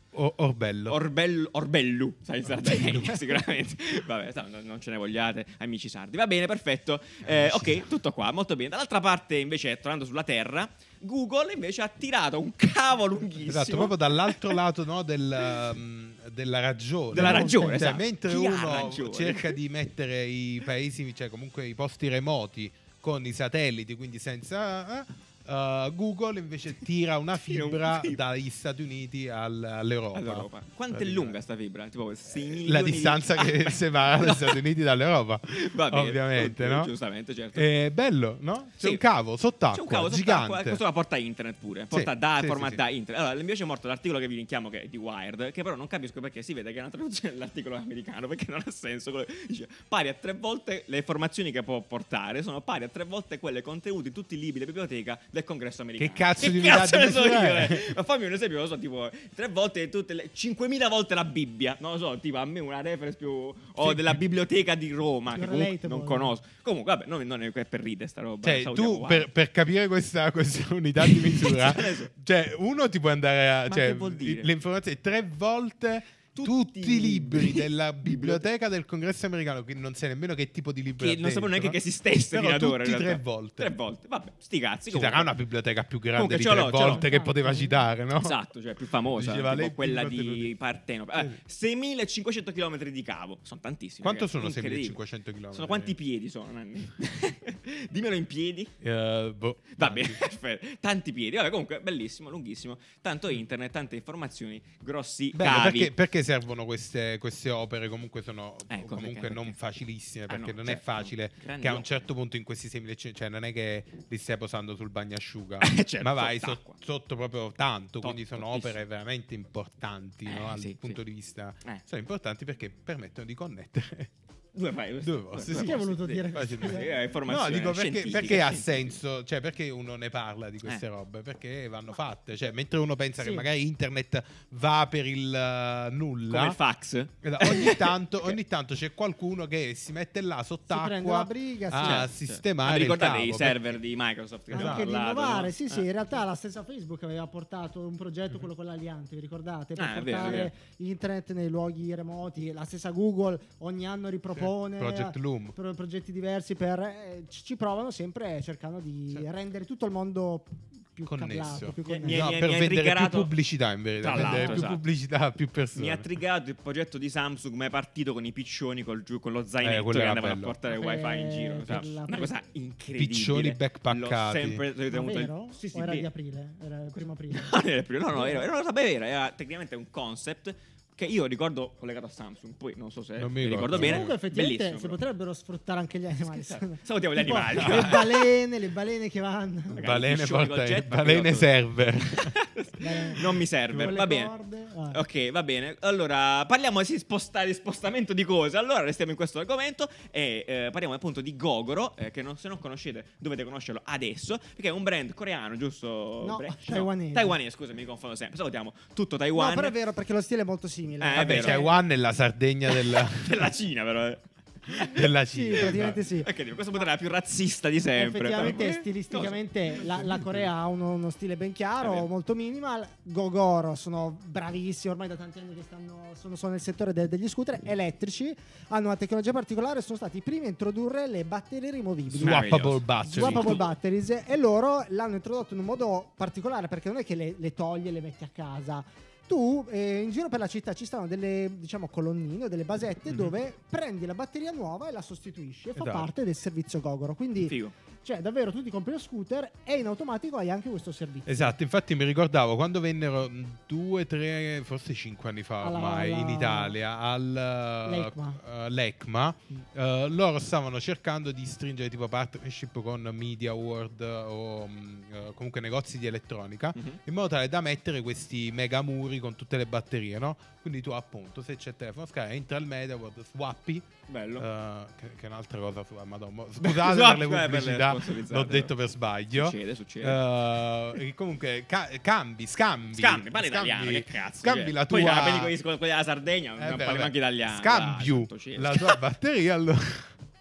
O- Orbello. Orbello, Orbellu, sai in Sardegna sicuramente. Vabbè, no, no, non ce ne vogliate, amici sardi. Va bene, perfetto. Eh, ok, tutto qua, molto bene. Dall'altra parte invece, tornando sulla Terra, Google invece ha tirato un cavo lunghissimo. Esatto, proprio dall'altro lato no, del, um, della ragione. Della no? ragione, Cioè, esatto. Mentre Chi ha uno ragione? cerca di mettere i paesi, cioè comunque i posti remoti con i satelliti, quindi senza... eh, eh, Google invece tira una Tira un fibra fibra. dagli Stati Uniti al- all'Europa. All'Europa. Quanto è Praticamente. Eh, lunga sta fibra? Tipo 6 milioni La di- distanza Ah, che beh. separa gli Stati Uniti dall'Europa. Va bene, ovviamente, oddio, no? giustamente, certo. È bello, no? Sì. C'è un cavo sott'acqua, C'è un cavo gigante. sott'acqua, e questo la porta internet pure, porta Sì, da sì, format sì, sì. da internet. Allora, invece è morto l'articolo che vi linkiamo che è di Wired, che però non capisco perché si vede che è una traduzione dell'articolo americano, perché non ha senso quello che dice pari a tre volte le informazioni che può portare sono pari a tre volte quelle contenute in tutti i libri della biblioteca del congresso americano. Che cazzo di che unità cazzo di ne so io? misura è? eh? Ma fammi un esempio, non lo so, tipo tre volte tutte le 5.000 volte la Bibbia, non lo so, tipo a me una reference più o Sì. della biblioteca di Roma Più che comunque relatable. non conosco. Comunque vabbè, non, non è è per ridere sta roba. Cioè, salutiamo tu Wow. per, per capire questa, questa unità di misura, Adesso- cioè, uno ti può andare a. Ma cioè, che vuol dire? Le informazioni tre volte. Tutti Tutti, i i libri libri. della biblioteca del congresso americano, quindi non sai nemmeno che tipo di libro. che non sapevo neanche che esistesse Però Mirador, in tutti realtà. tre volte. Tre volte. Vabbè, sti cazzi. Ci comunque. sarà una biblioteca più grande Comunque, di ce tre l'ho, ce l'ho. volte che poteva citare, no? Esatto, cioè più famosa, Diceva tipo lei più quella di contenuti. Partenope. Eh, Sì. 6500 km di cavo, sono tantissimi. Quanto ragazzi, sono incredibile. 6500 chilometri? Sono quanti piedi sono, Nanni? Dimmelo in piedi. Eh, boh. Va bene, perfetto. tanti piedi. Vabbè, comunque bellissimo, lunghissimo, tanto internet, tante informazioni, grossi Bello, cavi. perché, perché servono queste, queste opere? Comunque sono Ecco, comunque perché- non perché- facilissime, Ah, perché no, non è certo, facile grandi che a un opere. certo punto in questi 6000, cioè non è che li stai posando sul bagnasciuga, Eh, certo, ma vai so- sott'acqua. sotto proprio tanto, Tot- quindi sono tantissimo. opere veramente importanti Eh, no, dal sì, punto sì. di vista... Eh. Sono importanti perché permettono di connettere. Due vai, Due posti, sì. Chi ha voluto dire facilmente. Sì, è informazione Eh. no, dico perché, scientifica, perché ha scientifica. senso, cioè perché uno ne parla di queste Eh. robe? Perché vanno fatte, cioè mentre uno pensa Sì. che magari internet va per il eh, nulla... Come il fax? Certo, Allora, Esatto, Ogni tanto, ogni tanto c'è qualcuno che si mette là prende la sott'acqua briga, sì. a Certo, sistemare certo. il ricordate i cavo, Esatto. server di Microsoft che abbiamo Anche di parlato, innovare, no? sì, sì, Eh. in realtà la stessa Facebook aveva portato un progetto, quello con l'Aliante, vi ricordate? Per Ah, è portare vero, è internet nei luoghi remoti, la stessa Google ogni anno ripropone Project eh, Loom. pro- progetti diversi per, eh, ci ci provano sempre cercando di Sì. rendere tutto il mondo più Connesso. cablato, più Mi- mi- connesso. No, mi- per mi ha vendere intriggerato- più pubblicità in verità, Tra vendere l'altro, più esatto. pubblicità a più persone. Mi ha trigato il progetto di Samsung, ma è partito con i piccioni col giu- con lo Eh, zainetto quello che era andavano bello. a portare il Eh, wifi in giro. per cioè, la- una cosa incredibile. Piccioni backpackati. L'ho sempre Ma tenuto il- Ah, vero? Sì, sì, o era vero. di aprile? Era il primo aprile. No, non era più- no, no, era, era una roba vera, era tecnicamente un concept che io ricordo collegato a Samsung, poi non so se Non mi mi ricordo ricordo. bene. Comunque, effettivamente, Bellissimo, si però. potrebbero sfruttare anche gli animali. Salutiamo gli Tipo, animali. Le balene, le balene che vanno. Magari Balene, piccioni porta- col jetpack, balene esatto. server. non mi Con serve, le va bene. corde, ah. Ok, va bene. Allora, parliamo di, sposta- di spostamento di cose. Allora, restiamo in questo argomento e eh, parliamo appunto di Gogoro, eh, che non- se non conoscete dovete conoscerlo adesso, perché è un brand coreano, giusto? No, Bre- taiwanese. Taiwanese, scusa, mi confondo sempre. Salutiamo tutto No, Taiwan. però è vero perché lo stile è molto simile. Eh, è Vabbè, vero. cioè, One è la Sardegna della, della Cina, però. eh. della Sì, Cina. praticamente sì. Ok, dico, questa potrebbe la più razzista di sempre. Effettivamente, Vabbè. stilisticamente, la, la Corea ha uno, uno stile ben È chiaro, vero. molto minimal. Gogoro sono bravissimi, ormai da tanti anni che stanno, sono, sono nel settore de- degli scooter elettrici. Hanno una tecnologia particolare, sono stati i primi a introdurre le batterie rimovibili. Swappable battery. Swappable batteries e loro l'hanno introdotto in un modo particolare perché non è che le, le togli e le metti a casa. Tu eh, in giro per la città ci stanno delle diciamo colonnine, o delle basette Mhm. dove prendi la batteria nuova e la sostituisci e fa Esatto. parte del servizio Gogoro. Quindi Figo. cioè davvero tu ti compri lo scooter e in automatico hai anche questo servizio. Esatto, infatti mi ricordavo quando vennero mh, due, tre, forse cinque anni fa Alla- ormai alla- in Italia al L'ECMA. eh, l'ECMA, Mm. eh, loro stavano cercando di stringere tipo partnership con Media World eh, o mh, eh, comunque negozi di elettronica Mhm. in modo tale da mettere questi mega muri con tutte le batterie, no? Quindi tu appunto se c'è il telefono Sky entra al Media World, swappi, Bello. eh, che, che è un'altra cosa, su- eh, madonna, scusate Swap, per le eh, per le pubblicità, l'ho sponsorizzate. detto per sbaglio. Succede, succede. Eh, e comunque ca- cambi, scambi. Scambi, parla italiano, che cazzo. Scambi cioè. la Poi tua... la vedi con i- con quella della Sardegna, non Eh, beh, parliamo beh. anche italiano. Scambiu dai, santo la cielo. tua batteria allora.